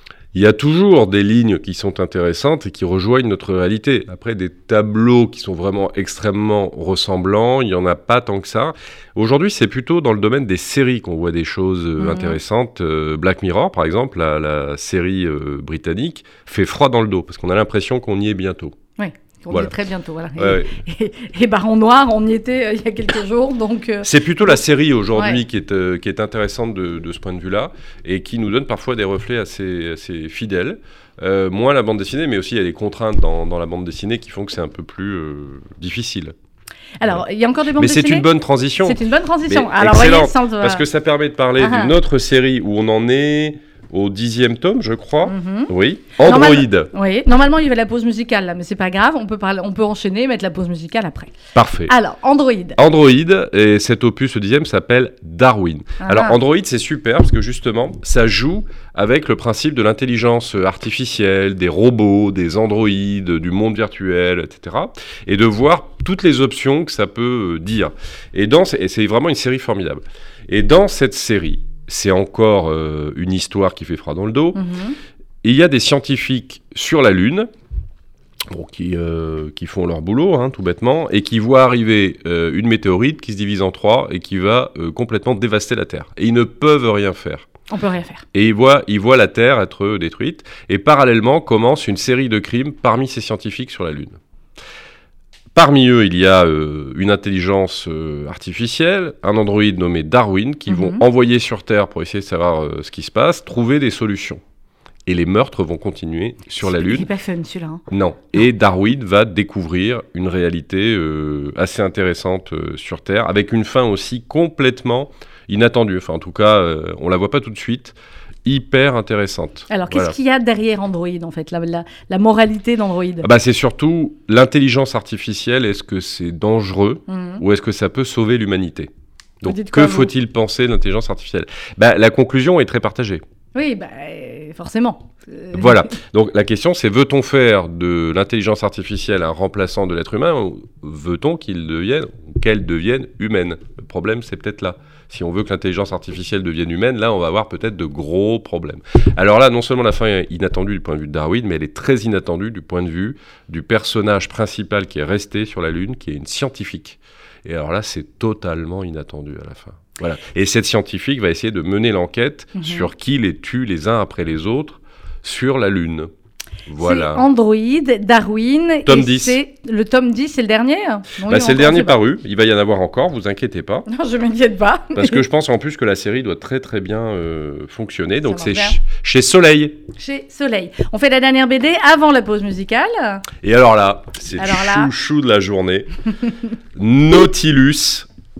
Il y a toujours des lignes qui sont intéressantes et qui rejoignent notre réalité. Après, des tableaux qui sont vraiment extrêmement ressemblants, il n'y en a pas tant que ça. Aujourd'hui, c'est plutôt dans le domaine des séries qu'on voit des choses euh, Mhm. intéressantes. Euh, Black Mirror, par exemple, la, la série euh, britannique, fait froid dans le dos parce qu'on a l'impression qu'on y est bientôt. On Voilà. est très bientôt, voilà. Et- Ouais, ouais. Et, et Baron Noir, on y était euh, il y a quelques jours, donc euh, C'est plutôt la série aujourd'hui Ouais. qui, est, euh, qui est intéressante de, de ce point de vue-là et qui nous donne parfois des reflets assez, assez fidèles. Moins la bande dessinée, mais aussi il y a des contraintes dans, dans la bande dessinée qui font que c'est un peu plus difficile. alors il y a encore des bandes mais c'est une bonne transition C'est une bonne transition. Mais Alors voyez, excellente, sans- parce que ça permet de parler Ah ah. d'une autre série où on en est au dixième tome, je crois. Mhm. Oui, Normal- Android. Oui, normalement il y avait la pause musicale là, mais c'est pas grave, on peut parler, on peut enchaîner, et mettre la pause musicale après. Parfait. Alors Android. Android, et cet opus, le dixième, s'appelle Darwin. Alors Ah. Android, c'est super parce que justement, ça joue avec le principe de l'intelligence artificielle, des robots, des androïdes, du monde virtuel, etc. Et de voir toutes les options que ça peut euh, dire. Et, dans, et c'est vraiment une série formidable. Et dans cette série, c'est encore euh, une histoire qui fait froid dans le dos. Mhm. Il y a des scientifiques sur la Lune bon, qui, euh, qui font leur boulot, hein, tout bêtement, et qui voient arriver euh, une météorite qui se divise en trois et qui va complètement dévaster la Terre. Et ils ne peuvent rien faire. On peut rien faire. Et ils voient, ils voient la Terre être détruite. Et parallèlement commence une série de crimes parmi ces scientifiques sur la Lune. Parmi eux, il y a euh, une intelligence euh, artificielle, un androïde nommé Darwin, qui vont Mhm. envoyer sur Terre pour essayer de savoir euh, ce qui se passe, trouver des solutions. Et les meurtres vont continuer sur la Lune. est pas fun celui-là. hein. Non. Et Darwin va découvrir une réalité assez intéressante sur Terre, avec une fin aussi complètement inattendue. Enfin, en tout cas, on la voit pas tout de suite. Hyper intéressante. Alors qu'est-ce Voilà. qu'il y a derrière Android en fait, la, la- la moralité d'Android Ah bah, c'est surtout l'intelligence artificielle. Est-ce que c'est dangereux Mhm. ou est-ce que ça peut sauver l'humanité? Donc, que faut-il penser de l'intelligence artificielle? Bah, La conclusion est très partagée. Oui, bah, forcément. Euh, Voilà. Donc la question c'est veut-on faire de l'intelligence artificielle un remplaçant de l'être humain ou veut-on qu'il devienne qu'elle devienne humaine? Le problème c'est peut-être là. Si on veut que l'intelligence artificielle devienne humaine, là on va avoir peut-être de gros problèmes. Alors là, non seulement la fin est inattendue du point de vue de Darwin, mais elle est très inattendue du point de vue du personnage principal qui est resté sur la Lune, qui est une scientifique. Et alors là, c'est totalement inattendu à la fin. Voilà. Et cette scientifique va essayer de mener l'enquête Mhm. sur qui les tue les uns après les autres sur la Lune. Voilà. Android, Darwin. Tome et 10. c'est- Le tome 10, c'est le dernier Bah, c'est le dernier pas. paru, il va y en avoir encore, vous inquiétez pas. Non, je m'inquiète pas. Parce que je pense en plus que la série doit très très bien euh, fonctionner. Donc c'est ch- chez Soleil. Chez Soleil. On fait la dernière BD avant la pause musicale. Et alors là, c'est là- chouchou de la journée. Nautilus